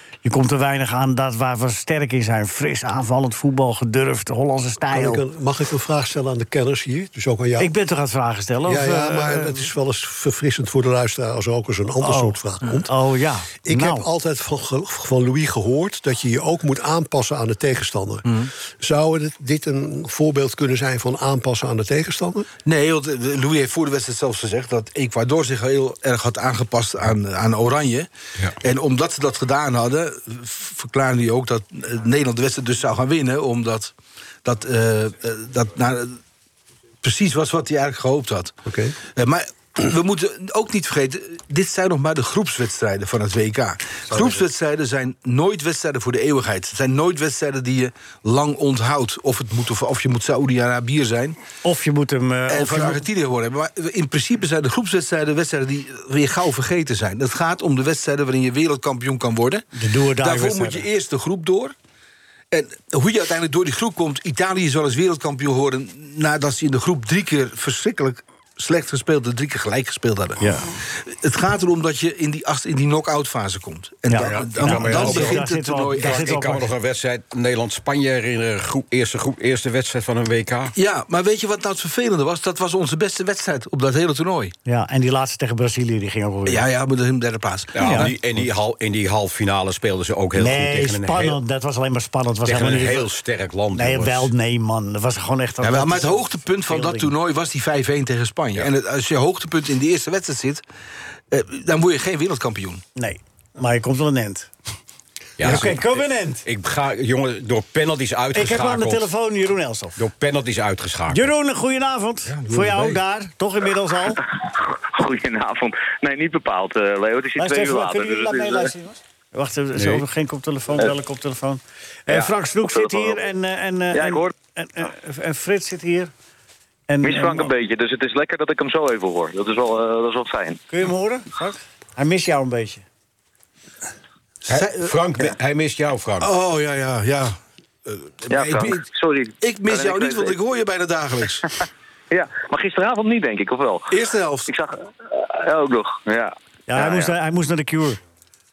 Je komt te weinig aan dat waar we sterk in zijn. Fris, aanvallend voetbal, gedurfd, Hollandse Kan ik stijl. een- mag ik een vraag stellen aan de kenners hier? Dus ook aan jou. Ik ben toch aan het vragen stellen? ja, of, ja, eh, maar het is wel eens verfrissend voor de luisteraar... als er ook eens een ander soort vraag komt. Oh ja. Ik Nou. heb altijd van, ge- van Louis gehoord dat je je ook moet aanpassen aan de tegenstander. Mm. Mhm. Zou dit, dit een voorbeeld kunnen zijn van aanpassen aan de tegenstander? Nee, want eh, Louis heeft voor de wedstrijd zelfs gezegd dat Ecuador zich heel erg had aangepast aan, aan Oranje. En omdat ze dat gedaan hadden, v- verklaarde hij ook dat eh, Nederland de wedstrijd dus zou gaan winnen. Omdat dat, eh, eh, dat nou, precies was wat hij eigenlijk gehoopt had. Oké. Eh, maar we moeten ook niet vergeten, dit zijn nog maar de groepswedstrijden van het WK. groepswedstrijden zijn nooit wedstrijden voor de eeuwigheid. Het zijn nooit wedstrijden die je lang onthoudt. Of, het moet, of, of je moet Saoedi-Arabië zijn. Of je moet hem... eh, En of je van moet- Argentinië geworden hebben. Maar in principe zijn de groepswedstrijden wedstrijden die weer gauw vergeten zijn. Het gaat om de wedstrijden waarin je wereldkampioen kan worden. De do-or-die Daarvoor moet je wedstrijden. eerst de groep door. En hoe je uiteindelijk door die groep komt... Italië is wel eens wereldkampioen geworden... nadat ze in de groep drie keer verschrikkelijk slecht gespeeld... en drie keer gelijk gespeeld hadden. Ja. Het gaat erom dat je in die, acht- in die knock-out fase komt. En Ja, dan, ja. dan- Ja, maar dan ja, daar begint zit het wel- toernooi. daar echt. zit wel Ik kan me nog een wedstrijd Nederland-Spanje herinneren. Groep, eerste, groep, eerste wedstrijd van een WK. Ja, maar weet je wat nou het vervelende was? Dat was onze beste wedstrijd op dat hele toernooi. Ja, en die laatste tegen Brazilië, die ging ook wel weer. Ja, ja, maar dat is in de derde plaats. Ja, maar die, in, die hal, in die halffinale speelden ze ook heel goed nee, tegen een spannend. heel, Dat was alleen maar spannend. Het Was tegen een helemaal niet... heel sterk land. Nee, jongens. wel, nee, man. Dat was gewoon echt... Ja, wel, maar het hoogtepunt van dat toernooi was die 5-1 tegen Spanje. En het- als je hoogtepunt in de eerste wedstrijd zit, eh, dan word je geen wereldkampioen. Nee, maar je komt wel een end. Ja, Oké, ik- kom een end. Ik ga, jongen, door penalties Ik heb uitgeschakeld. aan de telefoon Jeroen Elstof. Door penalties uitgeschakeld. Jeroen, een goedenavond. Voor jou daar, toch inmiddels al. Goedenavond. Nee, niet bepaald, eh, Leo. Het is hier Luister twee uur even, wat, later. kunnen jullie dus laat het is, eh, meeluisteren, jongens? Wacht, er is over geen koptelefoon, wel een koptelefoon. Eh, Ja, Frank Snoek zit koptelefoon hier op. en, eh, en, eh, Ja, ik en, hoor. en, eh, en Frits zit hier. En, eh, mis Frank en- een beetje, dus het is lekker dat ik hem zo even hoor. Dat is wel, eh, dat is wel fijn. Kun je hem horen, Frank? Hij mist jou een beetje. Hij, Frank, hij mist jou, Frank. Oh ja, ja, ja. Eh, Ja, ik- Frank, ik, sorry. ik mis Ben jou ik- niet, want ik hoor je bijna dagelijks. Ja, maar gisteravond niet, denk ik, of wel? Eerste helft. Ik zag eh, ook nog, ja. Ja, hij, moest, ja. hij moest naar de Cure.